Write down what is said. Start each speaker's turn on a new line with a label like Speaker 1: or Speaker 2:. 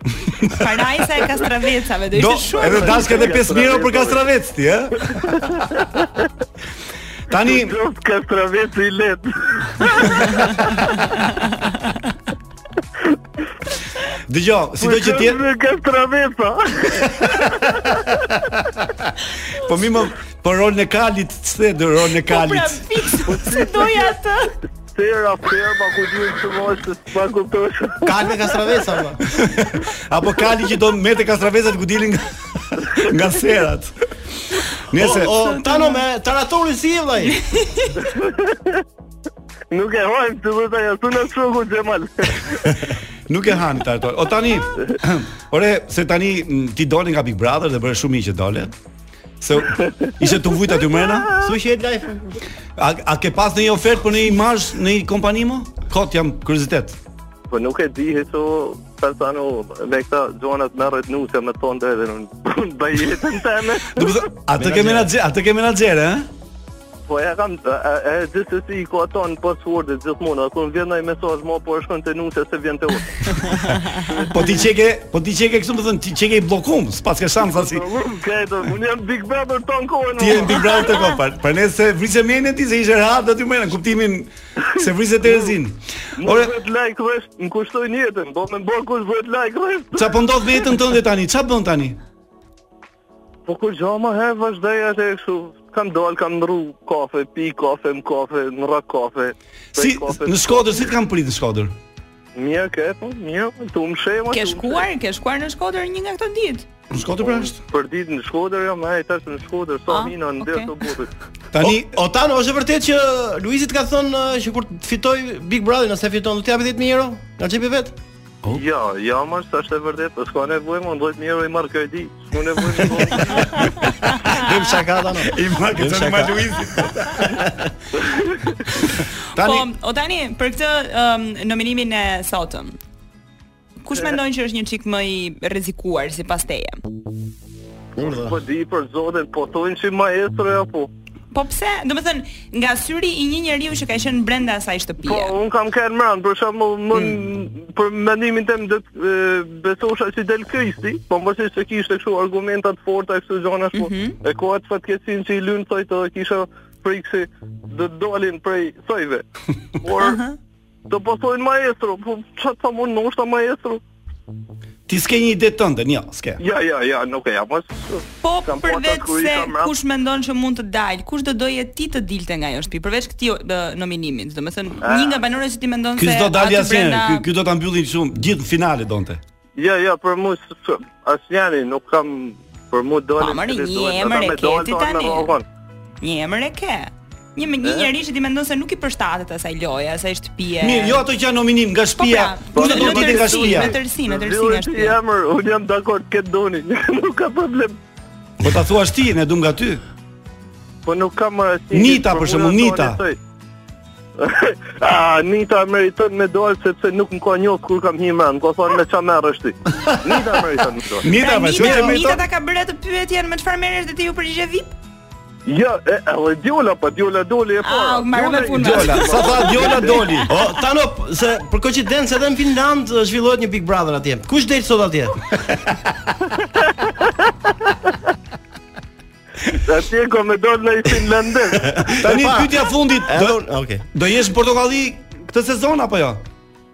Speaker 1: Parajsa e kastravecave do ishte shumë.
Speaker 2: Edhe dashka edhe 5000 euro për kastravec ti, ë? Tani
Speaker 3: kastravec i let.
Speaker 2: Dëgjo, sido që ti
Speaker 3: je kastraveca.
Speaker 2: po mi më po rolën e kalit, ç'e do rolën e kalit.
Speaker 1: Po pra, fiks, se doja atë.
Speaker 3: Sera, ferma, ku duhet të mos të pa kuptosh.
Speaker 4: Kalme kastravesa po. valla.
Speaker 2: Apo kali që do me të kastravesat ku dilin nga, nga serat. Nese,
Speaker 4: o, o tano me taratorin si e vllai.
Speaker 3: Nuk e hajm të vetë ja tunë shoku Xhemal.
Speaker 2: Nuk e han tarator. O tani, ore, se tani ti doli nga Big Brother dhe bëre shumë i që dole. Se ishte të vujt aty mrena?
Speaker 4: Su që e live.
Speaker 2: A, a ke pas në një ofertë për në një imazh në një kompani më? Kot jam kuriozitet.
Speaker 3: Po nuk e di heso personu me këta zonat në rrët nuse me thonë dhe edhe në bajetën teme.
Speaker 2: Do të thotë, atë ke menaxher, atë ke eh? menaxher, ë?
Speaker 3: Po ja kam e, e gjithsesi i ka ato në password gjithmonë, kur vjen ndonjë mesazh më po shkon te nuse se vjen te unë.
Speaker 2: po ti çeke, po ti çeke kështu më thon, ti çeke i bllokum, s'pas ka shans asi.
Speaker 3: Këto, unë jam Big Brother ton kohën.
Speaker 2: Ti je Big Brother ton kohën. Për ne se vrisë mendën ti se ishe rahat aty më në kuptimin se vrisë Terezin.
Speaker 3: Ore, vet like vesh, më kushtoi jetën, po më bën kush vet like vesh.
Speaker 2: Ça po ndodh me jetën tënde tani? Ça bën tani?
Speaker 3: Po kur gjama he vazhdoj atë kështu kam dal, kam ndru kafe, pi kafe, më kafe, më ra kafe.
Speaker 2: Si kafe, në Shkodër si të kam prit në Shkodër?
Speaker 3: Mirë ke, po, mirë, tu më shema.
Speaker 1: Ke shkuar, ke shkuar në Shkodër një nga këto ditë?
Speaker 2: Në Shkodër pra është?
Speaker 3: Për ditë në Shkodër jam, ai tash në Shkodër,
Speaker 1: Ah,
Speaker 3: sa mina në derë të butit.
Speaker 4: Tani, o, o tani është vërtet që Luizi të ka thënë që kur fitoj Big Brother, nëse fiton do të japi 10000 euro nga xhepi vet.
Speaker 3: Oh. Ja, ja, më është është e vërdet, po s'ka nevojë, më 10000 euro i marr kjo di. S'ka nevojë.
Speaker 4: Dem shaka tani.
Speaker 2: I marr këtë në Luiz.
Speaker 1: tani, po, o tani për këtë um, nominimin e sotëm. Kush mendon që është një çik më i rrezikuar sipas teje?
Speaker 3: Po di për zotin, po thonë që maestro apo
Speaker 1: Po pse? Do të thënë, nga syri i një njeriu që ka qenë brenda asaj shtëpie.
Speaker 3: Po, un kam kanë mran, për shembull, më
Speaker 1: Hmm.
Speaker 3: mm. për mendimin tim do të besosha se del Kristi, po mos e se kishte kështu argumenta të forta kështu gjëra ashtu. Mm
Speaker 1: Mhm.
Speaker 3: -hmm. E koha të fatkeqësinë që i lyn thoj të kisha frikse do dolin prej thojve. Por uh -huh. do po thonë maestro, po çfarë thamun noshta maestro?
Speaker 2: Ti s'ke një ide tënde, jo, s'ke.
Speaker 3: Ja, ja, ja, nuk e jam as.
Speaker 1: Po përveç se kush mendon që mund të dalë, kush do doje ti të dilte nga ajo shtëpi përveç këtij nominimit,
Speaker 3: Eh.
Speaker 1: domethënë një nga banorët që ti mendon se
Speaker 2: Ky do dalë asnjë, ky ky do ta mbyllin shumë gjithë në finale donte.
Speaker 3: Ja, ja, për mua asnjëri nuk kam për mua
Speaker 1: dolën. Po, një emër e ke ti tani. Një emër e ke. Një me
Speaker 3: Eh.
Speaker 1: një njerëz që ti mendon se nuk i përshtatet asaj loje, asaj shtëpie.
Speaker 2: Mirë, jo ato që janë nominim nga shtëpia.
Speaker 1: Po pra, do të ditë nga shtëpia. Me tërsi, me tërsi nga shtëpia.
Speaker 3: Emër, un jam dakord, ke doni, nuk ka problem.
Speaker 2: Po ta thuash ti, ne dum nga ty.
Speaker 3: Po nuk kam marrë
Speaker 2: Nita për shembull, Nita.
Speaker 3: A, Nita meriton me dojë sepse nuk më ka njohë kur kam hi mend, ka thonë me qa merë është ti. Nita meriton me dojë.
Speaker 2: Nita,
Speaker 1: pra,
Speaker 2: pra,
Speaker 1: Nita,
Speaker 2: që
Speaker 1: Nita,
Speaker 2: e meriton?
Speaker 1: ta ka bërë të pyetjen me çfarë merresh dhe ti ju përgjigje VIP?
Speaker 3: Ja, Jo, e, edhe Djola, pa Djola doli e para.
Speaker 1: Au, marrë me
Speaker 3: Djola-
Speaker 1: punë.
Speaker 2: Djola, sa tha Djola doli.
Speaker 4: O, tano, p- se për koincidencë edhe në Finland ë, zhvillohet një Big Brother atje. Kush del sot atje?
Speaker 3: Atje ka me dojë në i finlandez.
Speaker 2: Tani pyetja fundit, do,
Speaker 4: Edhe- Okej.
Speaker 2: do jesh në portokalli këtë sezon apo jo?